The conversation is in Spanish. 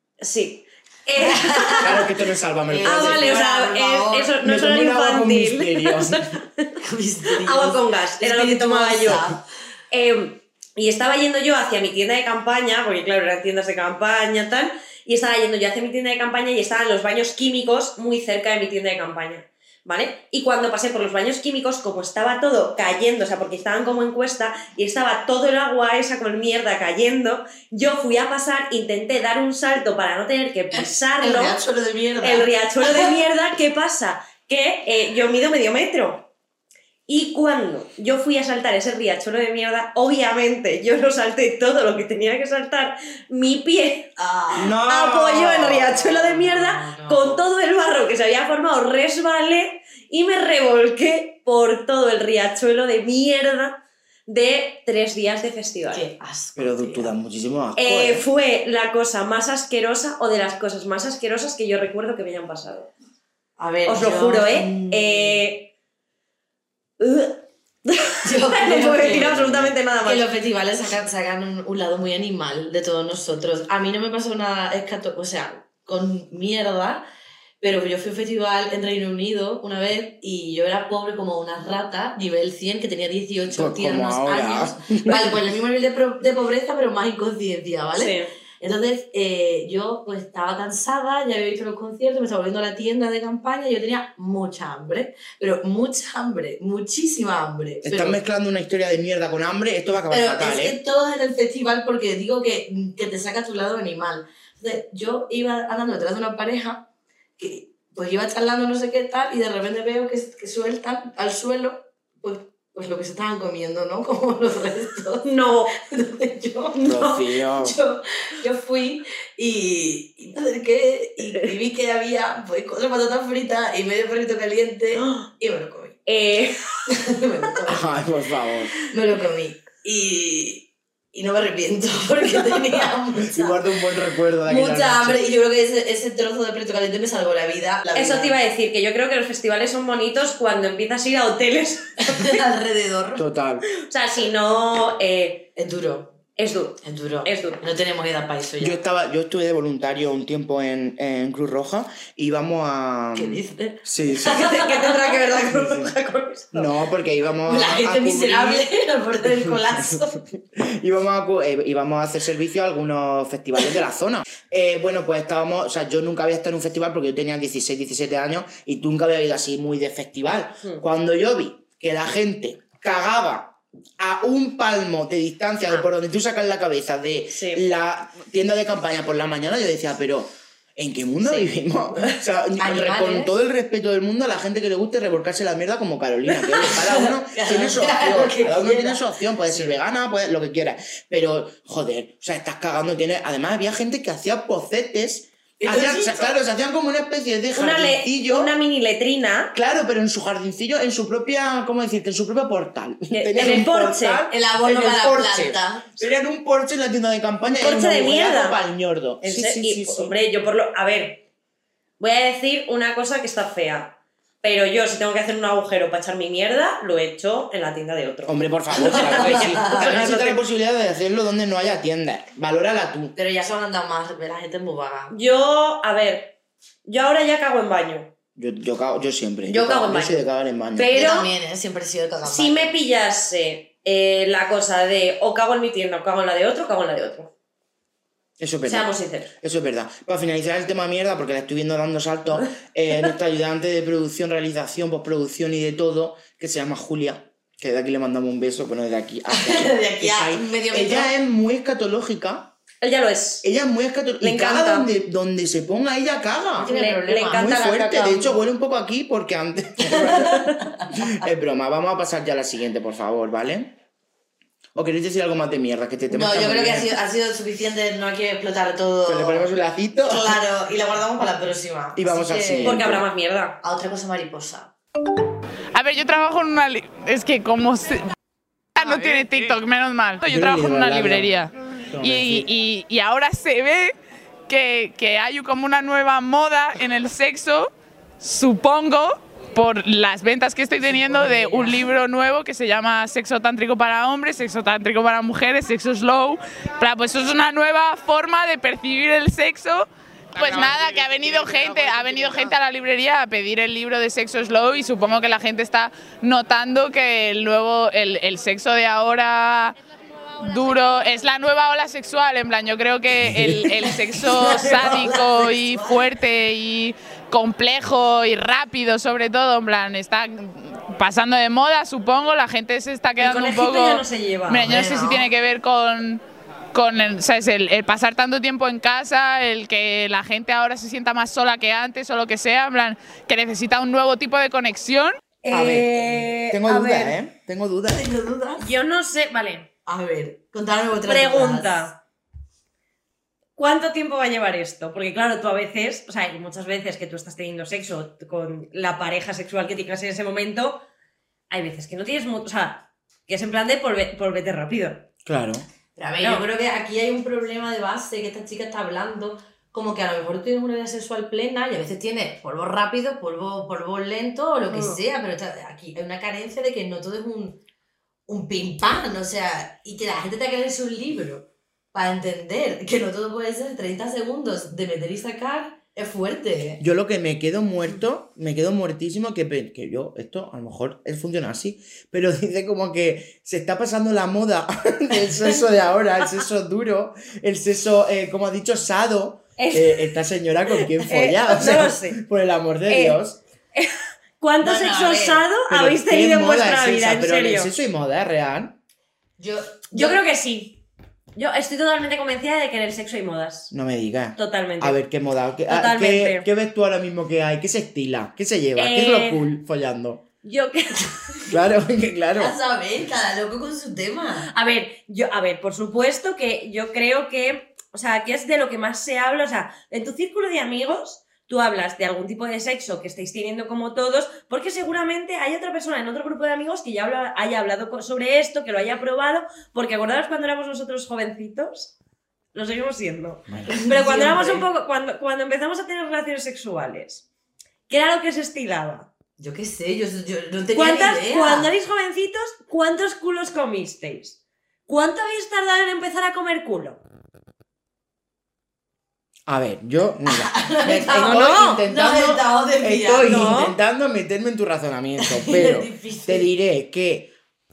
Sí. Eh, Claro que esto no es sálvame. ah, vale, o sea, Por favor, eh, eso no me es horario tomé un agua con infantil. misterio. Agua con gas, era lo que tomaba yo. Espirituosa. Eh, y estaba yendo yo hacia mi tienda de campaña, porque claro, eran tiendas de campaña, tal, y estaba yendo yo hacia mi tienda de campaña y estaban los baños químicos muy cerca de mi tienda de campaña, ¿vale? Y cuando pasé por los baños químicos, como estaba todo cayendo, o sea, porque estaban como en cuesta y estaba todo el agua esa con mierda cayendo, yo fui a pasar, intenté dar un salto para no tener que El pisarlo, riachuelo de mierda. el riachuelo de mierda, ¿qué pasa? Que eh, yo mido medio metro. Y cuando yo fui a saltar ese riachuelo de mierda, obviamente yo no salté todo lo que tenía que saltar. Mi pie Ah. No. apoyó el riachuelo de mierda No, no. con todo el barro que se había formado, resbalé y me revolqué por todo el riachuelo de mierda de tres días de festival. Qué asco. Pero tú, tú tío. das muchísimo asco. Eh, ¿eh? fue la cosa más asquerosa o de las cosas más asquerosas que yo recuerdo que me hayan pasado. A ver. Os lo yo- juro, ¿eh? Mm. Eh, ugh, Yo no creo puedo que- decir absolutamente nada más. Que los festivales sacan, sacan un, un lado muy animal de todos nosotros. A mí no me pasó nada escato, o sea, con mierda, pero yo fui a un festival en Reino Unido una vez y yo era pobre como una rata, nivel 100, que tenía 18 Pues como tiernos ahora. años. Vale, pues el mismo nivel de, pro- de pobreza, pero más inconsciencia, ¿vale? Entonces, eh, yo pues estaba cansada, ya había visto los conciertos, me estaba volviendo a la tienda de campaña, yo tenía mucha hambre, pero mucha hambre, muchísima hambre. Estás pero- mezclando una historia de mierda con hambre, esto va a acabar pero es fatal, ¿eh? que todos en el festival, porque digo que, que te saca tu lado animal. Entonces, yo iba andando detrás de una pareja que pues iba charlando no sé qué tal y de repente veo que, que sueltan al suelo pues, pues lo que se estaban comiendo, ¿no? Como los restos. No, Entonces yo, Rocío. yo, yo fui y, y me acerqué y, y vi que había pues cuatro patatas fritas y medio perrito caliente y me lo comí. eh, Me lo comí Ay, por favor. me lo comí y, y no me arrepiento porque tenía Y mucha, guardo un buen recuerdo de aquella mucha noche. hambre y yo creo que ese, ese trozo de preto caliente me salvó la vida. la eso vida. te iba a decir, que yo creo que los festivales son bonitos cuando empiezas a ir a hoteles. alrededor. Total. O sea, si no, eh, Es duro, es duro, es duro. es duro. No tenemos edad para eso Yo ya. estaba, yo estuve de voluntario un tiempo en, en Cruz Roja y íbamos a. ¿Qué dices? Sí, sí. ¿Qué, te- qué tendrá que ver la Sí, Cruz sí. Roja con esto? No, porque íbamos La a- a gente cubrir- miserable al borde del colapso. íbamos, a, cu- eh, íbamos a hacer servicio a algunos festivales de la zona. Eh, bueno, pues estábamos, o sea, yo nunca había estado en un festival porque yo tenía 16, 17 años y nunca había ido así muy de festival. Hmm. Cuando yo vi que la gente cagaba a un palmo de distancia de Ah. por donde tú sacas la cabeza de Sí. la tienda de campaña por la mañana, yo decía, pero ¿En qué mundo Sí. vivimos? O sea, con- Animales. con todo el respeto del mundo a la gente que le guste revolcarse la mierda como Carolina, que oye, cada uno Cada- tiene su cada opción, lo que cada uno quiera. tiene su opción, puede ser vegana, puede lo que quiera, pero joder, o sea, estás cagando, tiene, además había gente que hacía pocetes, Eso hacían, sí, o sea, claro, se hacían como una especie de Eh, Una, le- jardincillo, una mini letrina claro, pero en su jardincillo, en su propia, ¿cómo decirte? En su propio portal. Tenían en el un porche, portal El abono en el para la porche. planta. Tenían un porche en la tienda de campaña. y Porche un de mobiliario mierda. Para el ñordo. En Sí, ser- sí, y, sí, sí. Hombre, yo por lo. A ver, voy a decir una cosa que está fea. Pero yo, si tengo que hacer un agujero para echar mi mierda, lo he hecho en la tienda de otro. Hombre, por favor, claro que sí. Además, si te Claro. da la posibilidad de hacerlo donde no haya tienda. Valórala tú. Pero ya se han andado más, la gente es muy vaga. Yo, a ver, yo ahora ya cago en baño. Yo, yo, cago- yo siempre. Yo cago en Yo baño. soy de cagar en baño. Pero- Yo también, ¿eh? siempre he sido Ah, de cagamba. Si me pillase eh, la cosa de o cago en mi tienda, o cago en la de otro, o cago en la de otro. Eso es verdad. Seamos sinceros. Eso es verdad. Para finalizar el tema mierda, porque la estoy viendo dando saltos, eh, nuestra ayudante de producción, realización, postproducción y de todo, que se llama Julia, que de aquí le mandamos un beso, bueno, de aquí hasta De aquí a medio Ella metro. es muy escatológica. Él ya lo es. Ella es muy escatológica. Le y caga encanta. donde, donde se ponga, ella caga. tiene Le, problema. le Muy encanta la fuerte, caca. de hecho huele un poco aquí porque antes... es broma, vamos a pasar ya a la siguiente, por favor, ¿vale? ¿O queréis decir algo más de mierda? Que este tema No, está yo muy creo que ha bien. sido, ha sido suficiente, no hay que explotar todo. Pues le ponemos un lacito. Claro, y la guardamos para la próxima. Y vamos al que- siguiente. Porque habrá más mierda. A otra cosa mariposa. A ver, yo trabajo en una... li- Es que como... se- Ah, no tiene TikTok, menos mal. Yo trabajo en una librería. Y, y- y ahora se ve que, que hay como una nueva moda en el sexo, supongo, por las ventas que estoy teniendo de un libro nuevo que se llama Sexo Tántrico para hombres, Sexo Tántrico para mujeres, Sexo Slow. Pra- Pues eso es una nueva forma de percibir el sexo. Pues nada, que ha venido gente, ha venido gente a la librería a pedir el libro de Sexo Slow y supongo que la gente está notando que el nuevo, el, el sexo de ahora duro, es la nueva ola sexual, en plan, yo creo que el, el sexo sádico y fuerte y complejo y rápido sobre todo, en plan, está pasando de moda, supongo, la gente se está quedando un conejito poco... ya no se lleva. Mira, yo no sé Bueno. si tiene que ver con... Con el, ¿sabes? El, el pasar tanto tiempo en casa, el que la gente ahora se sienta más sola que antes o lo que sea, en plan, que necesita un nuevo tipo de conexión. A ver, Eh, tengo a dudas, ver, ¿eh? Tengo dudas. ¿Tengo dudas? Yo no sé. Vale. A ver, contadme vuestras dudas. Pregunta. ¿Cuánto tiempo va a llevar esto? Porque claro, tú a veces, o sea, hay muchas veces que tú estás teniendo sexo con la pareja sexual que tienes en ese momento, hay veces que no tienes mucho, o sea, que es en plan de por, ve- por vete rápido. Claro. Pero a ver, No. yo creo que aquí hay un problema de base que esta chica está hablando. Como que a lo mejor tienes una vida sexual plena y a veces tienes polvo rápido, polvo, polvo lento o lo que Mm. sea, pero está- aquí hay una carencia de que no todo es un, un pim pam, o sea, y que la gente tenga que leerse un libro para entender que no todo puede ser 30 segundos de meter y sacar, es fuerte. ¿eh? Yo lo que me quedo muerto, me quedo muertísimo, que, pe- que yo, esto a lo mejor él funciona así, pero dice como que se está pasando la moda del sexo de ahora, el sexo duro, el sexo, eh, como ha dicho, sado. Es- Eh, esta señora con quien folla, Eh, o sea, no lo sé. por el amor de Eh, Dios. ¿Cuánto Bueno, sexo a ver, osado Pero habéis ¿qué tenido en moda vuestra es vida? esa? En Pero serio. el sexo y moda es real. Yo, Yo creo que sí. Yo estoy totalmente convencida de que en el sexo hay modas. No me digas. Totalmente. A ver, ¿qué moda? ¿Qué, ah, Totalmente. ¿qué, qué ves tú ahora mismo que hay? ¿Qué se estila? ¿Qué se lleva? ¿Qué es Eh, lo cool follando? Yo que... Claro, que claro. A saber, cada loco con su tema. A ver, yo, a ver, por supuesto que yo creo que, o sea, que es de lo que más se habla, o sea, en tu círculo de amigos tú hablas de algún tipo de sexo que estáis teniendo como todos, porque seguramente hay otra persona en otro grupo de amigos que ya habla- haya hablado co- sobre esto, que lo haya probado, porque acordaros cuando éramos nosotros jovencitos, lo seguimos siendo. Pero cuando éramos un Siempre. poco, cuando, cuando empezamos a tener relaciones sexuales, que era lo que se estilaba. Yo qué sé, yo, yo no tenía ¿Cuántas, ni idea. cuando erais jovencitos, cuántos culos comisteis? ¿Cuánto habéis tardado en empezar a comer culo? A ver, yo, mira, me- estoy No, Ah, no, Nos intentando, estamos desviando. estoy ¿no? intentando meterme en tu razonamiento, pero Es difícil. te diré que